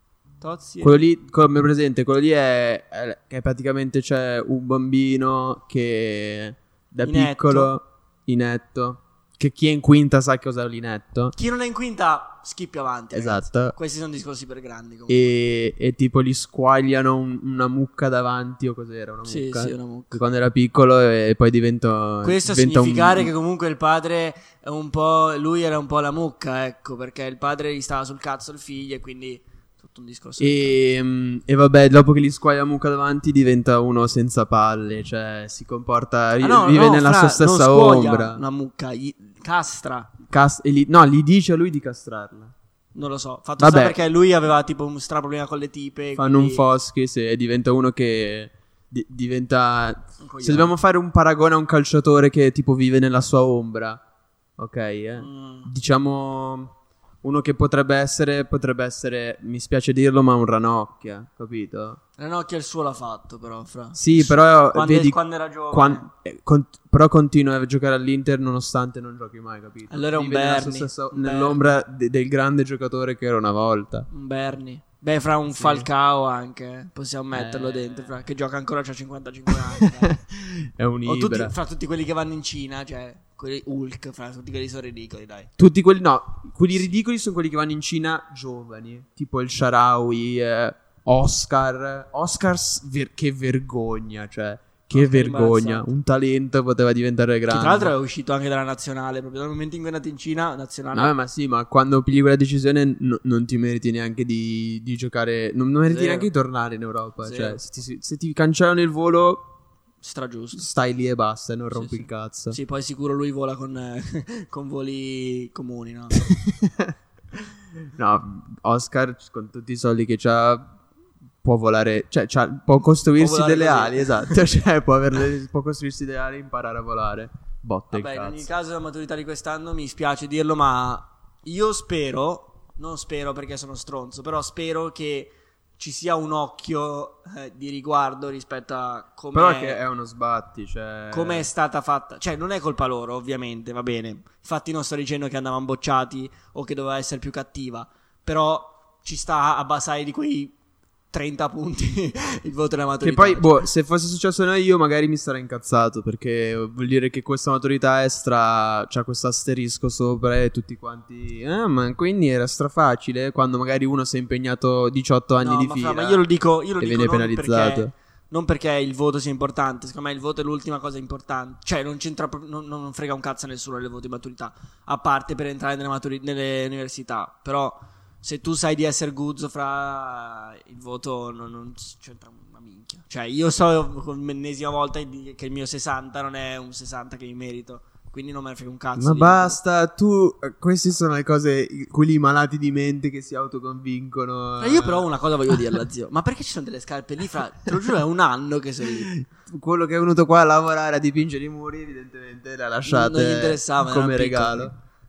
Tozzi? Quello lì, come presente, quello lì è. è- Che praticamente c'è un bambino che da Inetto. piccolo. Inetto. Che chi è in quinta sa cos'è l'inetto. Chi non è in quinta, schippi avanti. ragazzi. Esatto. Questi sono discorsi per grandi comunque. E, e tipo gli squagliano un- una mucca davanti o cos'era una Sì, mucca. sì, una mucca. Quando era piccolo e poi diventa. Questo a diventa un- significare che comunque il padre è un po'... Lui era un po' la mucca, ecco, perché il padre gli stava sul cazzo il figlio e quindi... Tutto un discorso. E, mm, e vabbè, dopo che gli squaglia mucca davanti, diventa uno senza palle. Cioè, si comporta. Ah, vi- no, vive no, nella fra, sua non stessa scuoglia ombra. Una mucca, gli- castra. Cas- e gli- no, gli dice a lui di castrarla. Non lo so. Fatto sta Vabbè. perché lui aveva tipo un stra problema con le tipe. Fanno un quindi- foschi se diventa uno che. di- diventa. Un coglione. Se dobbiamo fare un paragone a un calciatore che tipo vive nella sua ombra. Ok, eh. Mm. Diciamo. Uno che potrebbe essere, potrebbe essere, mi spiace dirlo, ma un ranocchia, capito? Ranocchia il suo l'ha fatto, però, fra. Sì, però Quando- vedi quando era giovane. quan- eh, con- però continua a giocare all'Inter nonostante non giochi mai, capito? Allora è un Vive nella Berni, sua stessa- un nell'ombra de- del grande giocatore che era una volta. Un Berni. Beh, fra un Sì. Falcao anche. eh. Possiamo metterlo Eh. dentro, fra. Che gioca ancora, c'ha 55 anni. dai. è un o tutti, Ibra. Tutti, fra tutti quelli che vanno in Cina, cioè. Quelli Hulk, fra tutti quelli sono ridicoli, dai. quelli no, quelli ridicoli sono quelli che vanno in Cina giovani, tipo il Sharawi, eh, Oscar, Oscar s- ver- che vergogna, cioè che Porca vergogna, imbarazzante. un talento poteva diventare Che grande. tra l'altro è uscito anche dalla nazionale. Proprio dal momento in cui è nato in Cina, nazionale. Vabbè, ma sì, ma quando pigli quella decisione no- non ti meriti neanche di, di giocare, non, non meriti Zero. neanche di tornare in Europa. Zero. Cioè, se ti, se ti cancellano il volo, Stragiusto. stai lì e basta, e non rompi sì. il cazzo. Sì, poi sicuro lui vola con, eh, con voli comuni, no? no, Oscar con tutti i soldi che ha può volare, cioè c'ha- può costruirsi volare delle così. ali, esatto, cioè può, averle- può costruirsi delle ali e imparare a volare. Botte il Vabbè, in ogni cazzo. caso la maturità di quest'anno mi spiace dirlo, ma io spero, non spero perché sono stronzo, però spero che ci sia un occhio eh, di riguardo rispetto a come Però che è eh, uno sbatti, cioè... come è stata fatta. Cioè, non è colpa loro, ovviamente, va bene. Infatti, non sto dicendo che andavano bocciati o che doveva essere più cattiva. Però ci sta a basare di quei 30 punti il voto della Che maturità. poi, boh, se fosse successo a io magari mi sarei incazzato, perché vuol dire che questa maturità estra c'ha questo asterisco sopra e tutti quanti... Ah, ma quindi era strafacile, quando magari uno si è impegnato 18 anni No, di ma fra- fila ma io lo dico, io lo e dico viene non penalizzato. perché- non perché il voto sia importante, secondo me il voto è l'ultima cosa importante, cioè non c'entra pro- non, non frega un cazzo a nessuno il voto di maturità, a parte per entrare nelle, maturi- nelle università, però se tu sai di essere guzzo fra il voto non, non c'entra una minchia. Cioè io so con l'ennesima volta di- che il mio 60 non è un 60 che mi merito, quindi non me ne frega un cazzo. Ma di- basta, tu... Queste sono le cose, i- quelli malati di mente che si autoconvincono. eh. Ma Cioè, io però una cosa voglio dirla, zio. Ma perché ci sono delle scarpe lì fra... Te lo giuro, è un anno che sono lì. Quello che è venuto qua a lavorare a dipingere i muri, evidentemente le ha lasciate non gli interessava come erano regalo. piccoli.